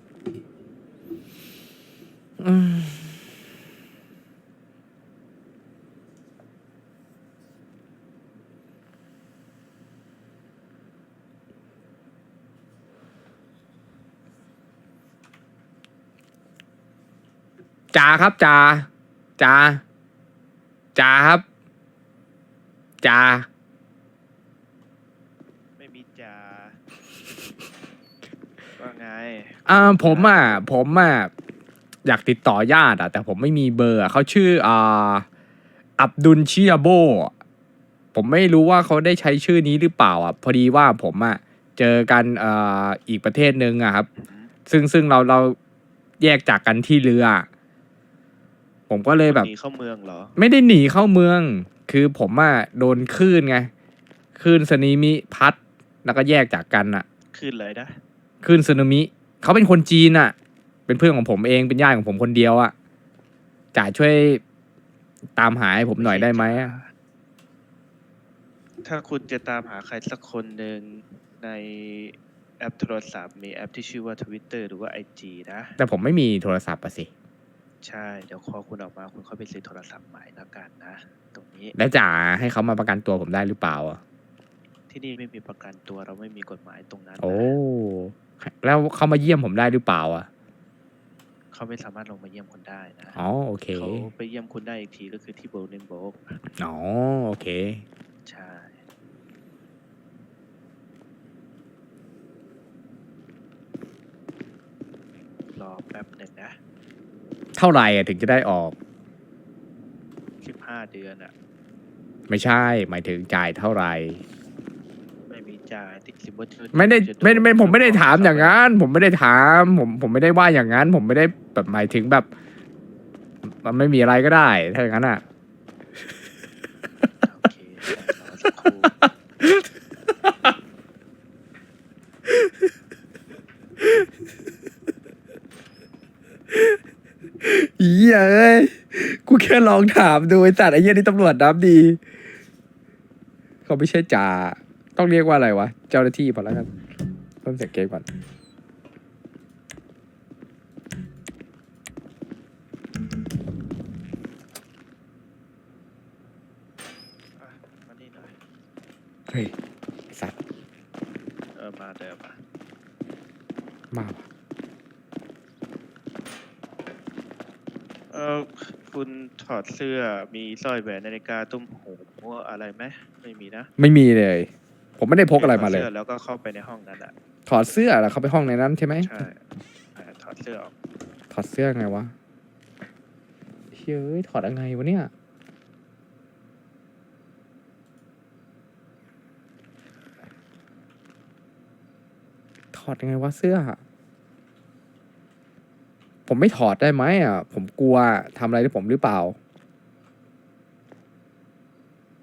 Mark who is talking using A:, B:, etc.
A: อืม จ่าครับจ่าจ่าจ่าครับจ่า
B: ไม่มีจ่าว่าไง
A: อ่าผมอะผมอะอยากติดต่อญาติอะ แต่ผมไม่มีเบอร์อะเขาชื่ออ่าอับดุลชิอาโบอะผมไม่รู้ว่าเขาได้ใช้ชื่อนี้หรือเปล่าอะพอดีว่าผมอะเจอกันเอ่ออีกประเทศหนึ่งอะครับ ซึ่งซึ่งเราเราแยกจากกันที่เรือ ผมก็เลยแบบ
B: หนีเข้าเมืองเหรอ
A: ไม่ได้หนีเข้าเมือง คือผมอะโดนคลื่นไงคลื่นสึนามิพัด แล้วก็แยกจากกันอะ
B: ขึ้นเลยนะ
A: คลื่นสึนามิเขาเป็นคนจีนอะ เป็นเพื่อนของผมเองเป็นญาติของผมคนเดียวอะจ่าช่วยตามหาให้ผมหน่อยได้ไหมอะ
B: ถ้าคุณจะตามหาใครสักคนหนึ่งในแอปโทรศัพท์มีแอปที่ชื่อว่า Twitter หรือว่า IG นะ
A: แต่ผมไม่มีโทรศัพท์อะสิ
B: ใช่ เดี๋ยวพอคุณออกมาคุณค่อยไปซื้อโทรศัพท์ใหม่แล้วกันนะ ตรงนี้
A: แล้วจ่าให้เขามาประกันตัวผมได้หรือเปล่าอะ
B: ที่นี่ไม่มีประกันตัวเราไม่มีกฎหมายตรงนั้นนะ
A: โอ้แล้วเขามาเยี่ยมผมได้หรือเปล่าอะ
B: เขาไม่สามารถลงมาเยี่ยมคุณได้นะ
A: อ๋อโอเค
B: เขาไปเยี่ยมคุณได้อีกทีก็คือที่โบลเนนโบก
A: อ๋อโอเค
B: ใช่รอแป๊บหนึ่งนะ
A: เท่าไหร่อะถึงจะได้ออก
B: สิบห้าเดือนอะ
A: ไม่ใช่ หมายถึงจ่ายเท่าไหร่
B: ไม่มีจ่ายติดสิบวัน
A: ไม่ได้ไม่ไม่ผมไม่ได้ถามอย่างนั้น ผมไม่ได้ถาม ผมผมไม่ได้ว่าอย่างนั้น ผมไม่ได้แบบหมายถึงแบบ มันไม่มีอะไรก็ได้ถ้าอย่างนั้นอะ
B: โอเครอสักครู่
A: เหี้ ยเอ้ย กูแค่ลองถามดูไอ้สัตว์ไอ้เหี้ยนี่ตำรวจน้ำดี เขาไม่ใช่จ่า ต้องเรียกว่าอะไรวะ เจ้าหน้าที่พอแล้วกันเพิ่มเสียงเกมก่อน
B: อะมานี่หน่อย
A: เฮ้ยไอ้สัตว์
B: เออมาเดิมอะ
A: มาว่ะ
B: เออคุณ ถอดเสื้อมีสร้อยแหวนนาฬิกาตุ้มหูอะไรไหมไม่มีนะ
A: ไม่มีเลย ผมไม่ได้พกอะไรมาเลย
B: ถดสื้แล้วก็เข้าไปในห้องนั้นอะ
A: ถอดเสื้อแล้วเขาไปห้องในนั้นใช่ไหม
B: ใช่อะถอดเสื้อออก
A: ถอดเสื้อไงวะเฮ้ยถอดยังไงวะเนี่ยถอดยังไงวะเสื้อ ผมไม่ถอดได้ไหมอะ ผมกลัวทำอะไรที่ผมหรือเปล่า